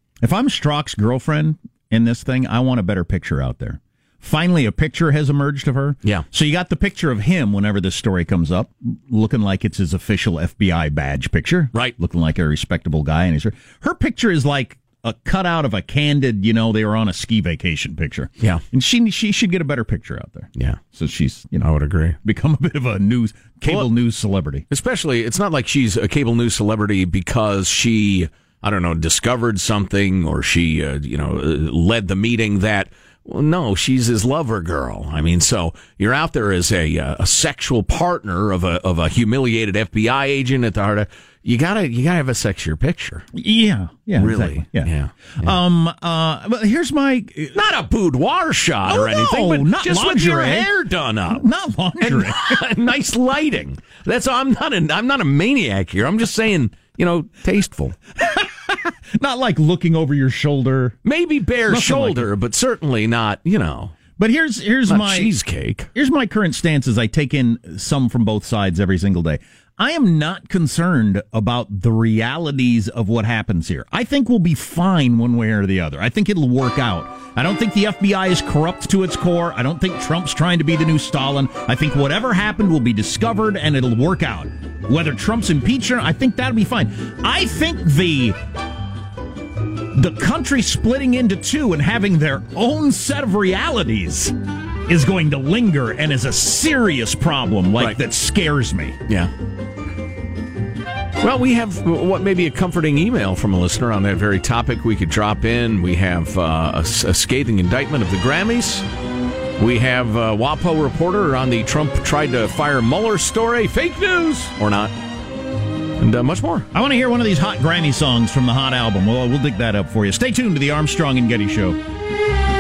If I'm Strzok's girlfriend in this thing, I want a better picture out there. Finally, a picture has emerged of her. Yeah. So you got the picture of him whenever this story comes up, looking like it's his official FBI badge picture. Right. Looking like a respectable guy. And he's her. Her picture is like a cutout of a candid, you know, they were on a ski vacation picture. Yeah. And she she should get a better picture out there. yeah. So she's, you know, I would agree. become a bit of a news, cable Well, news celebrity. Especially, it's not like she's a cable news celebrity because she, I don't know, discovered something or she, uh, you know, uh, led the meeting that. Well, no, she's his lover girl. I mean, so you're out there as a, uh, a sexual partner of a of a humiliated FBI agent at the heart of. You gotta you gotta have a sexier picture. Yeah. Yeah. really? exactly. Yeah. yeah. Um, uh, but here's my. Not a boudoir shot Oh, or anything, no, but not just with your lingerie. hair done up. Not lingerie. nice lighting. That's I'm not a I'm not a maniac here. I'm just saying, you know, tasteful. not like looking over your shoulder. Maybe bare Nothing shoulder, but certainly not, you know, But here's here's not my cheesecake. here's my current stance as I take in some from both sides every single day. I am not concerned about the realities of what happens here. I think we'll be fine one way or the other. I think it'll work out. I don't think the FBI is corrupt to its core. I don't think Trump's trying to be the new Stalin. I think whatever happened will be discovered and it'll work out. Whether Trump's impeached or I think that'll be fine. I think the the country splitting into two and having their own set of realities is going to linger and is a serious problem like that scares me. Yeah. Well, we have what may be a comforting email from a listener on that very topic. We could drop in. We have uh, a, s- a scathing indictment of the Grammys. We have a WAPO reporter on the Trump tried to fire Mueller story, fake news or not, and uh, much more. I want to hear one of these hot Grammy songs from the hot album. Well, we'll dig that up for you. Stay tuned to the Armstrong and Getty Show.